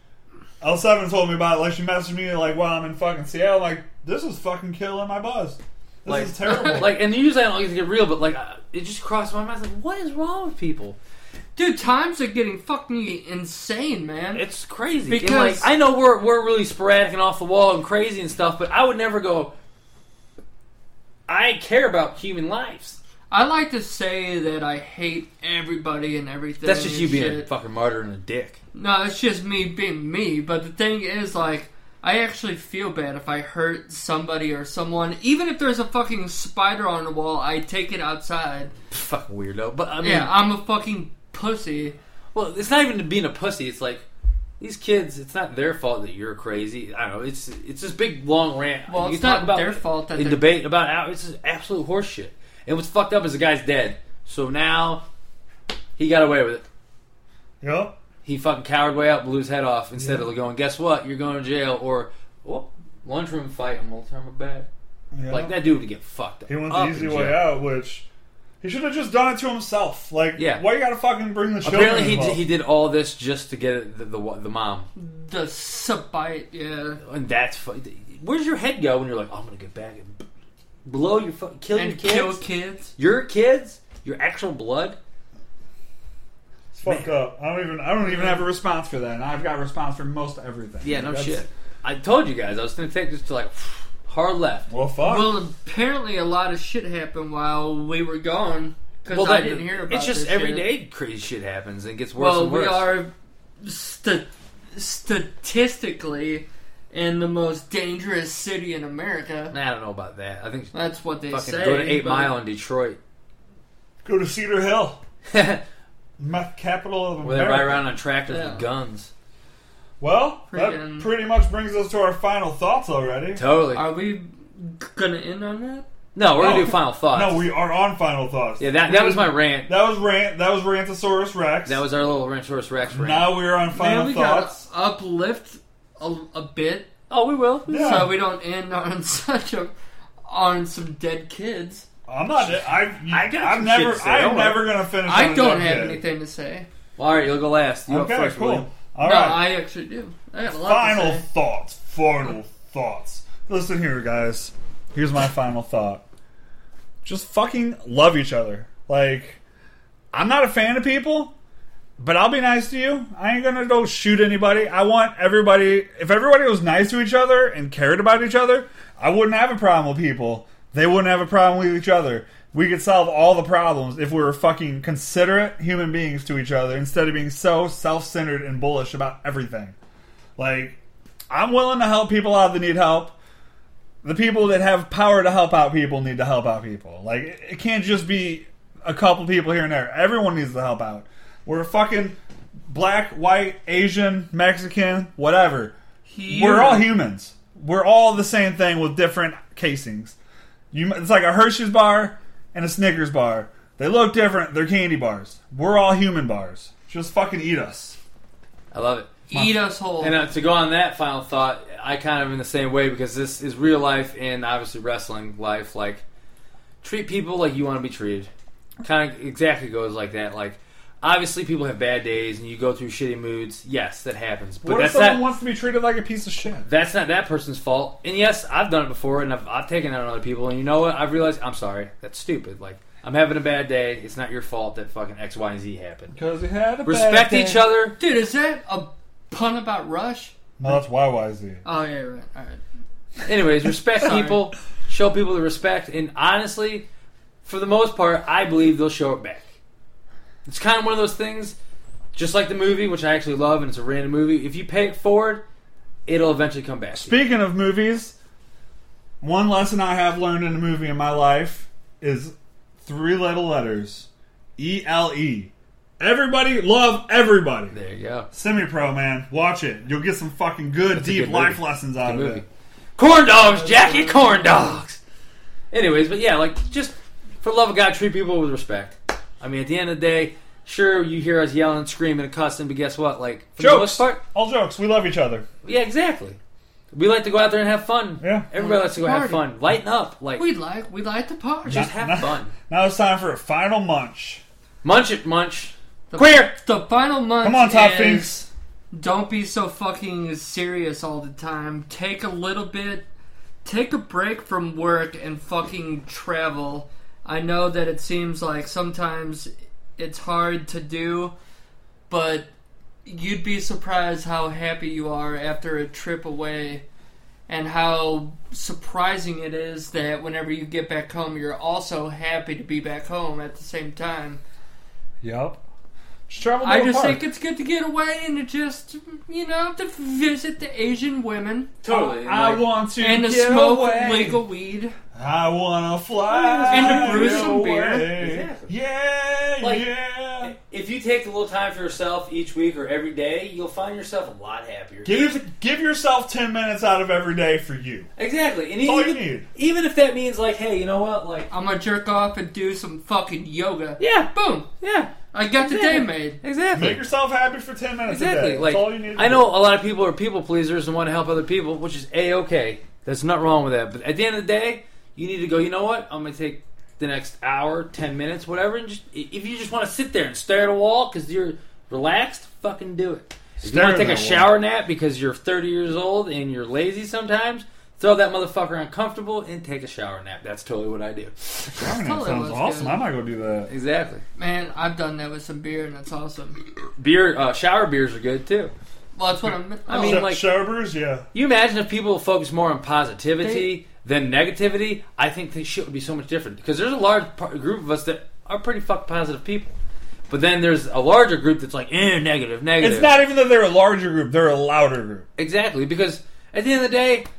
L7 told me about it. Like, she messaged me, like, while I'm in fucking Seattle. I'm like, this is fucking killing my buzz. This Like- is terrible. like, and usually I don't like to get real, but like, I- it just crossed my mind. Like, what is wrong with people? Dude, times are getting fucking insane, man. It's crazy. And, Because- like, I know we're we're really sporadic and off the wall and crazy and stuff, but I would never go. I care about human lives. I like to say that I hate everybody and everything. That's just you and being a shit. fucking martyr and a dick. No, it's just me being me. But the thing is, like, I actually feel bad if I hurt somebody or someone. Even if there's a fucking spider on the wall, I take it outside. Fucking weirdo. But I mean, Yeah, I'm a fucking pussy. Well, it's not even being a pussy. It's like these kids. It's not their fault that you're crazy. I don't know. It's it's this big long rant. Well, You it's talk not their fault that in they're- debate about how it's just absolute horseshit. And what's fucked up is the guy's dead. So now he got away with it. Yep. He fucking cowered way up, blew his head off instead of going. Guess what? You're going to jail or oh, lunchroom fight. I'm gonna turn my back. Yeah. Like that dude would get fucked up. He went up the easy in way jail. out, which he should have just done it to himself. Like, Yeah. why you gotta fucking bring the children? Apparently, he involved? did, he did all this just to get the the, the mom. The spite, yeah. And that's fu- where's your head go when you're like, I'm gonna get back and b- blow your fu- kill your And kids, kill kids. your kids, your actual blood. It's fucked up. I don't even. I don't even have a response for that. And I've got a response for most everything. Yeah, no That's- shit. I told you guys I was gonna take this to like hard left. Well, fuck. Well, apparently a lot of shit happened while we were gone. Because Well, I that- didn't hear about It's just this every shit. day crazy shit happens and it gets worse Well, and we worse. are st- statistically in the most dangerous city in America. Nah, I don't know about that. I think That's what they fucking say. go to Eight but- Mile in Detroit. Go to Cedar Hill, Where meth capital of they America. ride around on tractors Yeah. with guns. Well, that Freaking- pretty much brings us to our final thoughts already. Totally. Are we g- gonna end on that? no, we're No. gonna do final thoughts. No, we are on final thoughts. yeah, that that was my rant. That was rant. That was Rantosaurus Rex. That was our little Rantosaurus Rex rant. Now we are on final Man, we thoughts. gotta uplift a, a bit Oh, we will. Yeah. so we don't end on such a on some dead kids. I'm not. I. I got I'm some never. shit to say, I'm don't worry. never gonna finish. on I a don't dead have kid. anything to say. Well, all right, you'll go last. You Okay, up first, cool. William. All no, right. I actually do. I got a lot final to say. thoughts. Final thoughts. Listen here, guys. Here's my final thought. Just fucking love each other. Like, I'm not a fan of people, but I'll be nice to you. I ain't gonna go shoot anybody. I want everybody. If everybody was nice to each other and cared about each other, I wouldn't have a problem with people. They wouldn't have a problem with each other. We could solve all the problems if we were fucking considerate human beings to each other instead of being so self centered and bullish about everything. Like, I'm willing to help people out that need help. The people that have power to help out people need to help out people. Like, it, it can't just be a couple people here and there. Everyone needs to help out. We're fucking black, white, Asian, Mexican, whatever. We're all humans. We're all the same thing with different casings. You, it's like a Hershey's bar and a Snickers bar. They look different. They're candy bars. We're all human bars. Just fucking eat us. I love it. Eat us whole. And uh, to go on that final thought, I kind of in the same way because this is real life and obviously wrestling life. Like treat people like you want to be treated. Kind of exactly goes like that. Like obviously people have bad days and you go through shitty moods. Yes, that happens. But what if that's someone not wants to be treated like a piece of shit? that's not that person's fault. And yes, I've done it before and I've, I've taken it on other people. And you know what? I've realized I'm sorry. That's stupid. Like I'm having a bad day. It's not your fault that fucking X, Y, and Z happened. Because we had a Respect each other. Dude, is that a pun about Rush? No, that's YYZ. Oh yeah, right. All right. Anyways, respect Sorry. people. Show people the respect. And honestly, for the most part, I believe they'll show it back. It's kind of one of those things, just like the movie, which I actually love, and it's a random movie. If you pay it forward, it'll eventually come back. to you. Speaking of movies, one lesson I have learned in a movie in my life is three little letters E L E. Everybody love everybody. There you go. Semi pro, man. Watch it. You'll get some fucking good, a deep good life movie. lessons out of movie. it. Corn dogs, Jackie. Corn dogs. Anyways, but yeah, like just for the love of God, treat people with respect. I mean, at the end of the day, sure you hear us yelling, screaming, and cussing, but guess what? Like for the Jokes. most part, All jokes. We love each other. Yeah, exactly. We like to go out there and have fun. Yeah. Everybody likes to go have Party. fun. Lighten up. Like We'd like we'd like to party. just have Nah. fun. Now it's time for a final munch. Munch it munch. The- Queer. The final month. Come on, Top is, Finks. Don't be so fucking serious all the time. Take a little bit. Take a break from work and fucking travel. I know that it seems like sometimes it's hard to do, but you'd be surprised how happy you are after a trip away and how surprising it is that whenever you get back home, you're also happy to be back home at the same time. Yep. Just travel to I a just park. think it's good to get away and to just, you know, to visit the Asian women Totally. I Like, want to and to get smoke away. legal weed. I wanna fly And to brew some away. beer. Exactly. Yeah, Like- yeah. If you take a little time for yourself each week or every day, you'll find yourself a lot happier. Give give yourself ten minutes out of every day for you. exactly. And That's all you even, need. even if that means like, hey, you know what? Like I'm gonna jerk off and do some fucking yoga. Yeah. Boom! Yeah. I got the Exactly. day made. Exactly. Make yourself happy for ten minutes a Exactly. day. Like That's all you need. to I know do. a lot of people are people pleasers and want to help other people, which is a okay. That's not wrong with that. But at the end of the day, you need to go. You know what? I'm gonna take the next hour, ten minutes, whatever. And just if you just want to sit there and stare at a wall because you're relaxed, fucking do it. If you Stare want at to take a that wall. shower nap because you're 30 years old and you're lazy sometimes, throw that motherfucker uncomfortable and take a shower nap. That's totally what I do. Darn, that Totally sounds was awesome. good. I might go do that. Exactly. Man, I've done that with some beer and that's awesome. Beer, uh, shower beers are good too. Well, that's what I'm. I oh, mean, Show- like- show brews, yeah. You imagine if people focus more on positivity than negativity? I think this shit would be so much different because there's a large par- group of us that are pretty fuck positive people, but then there's a larger group that's like eh, negative, negative. It's not even that they're a larger group; they're a louder group. exactly because at the end of the day,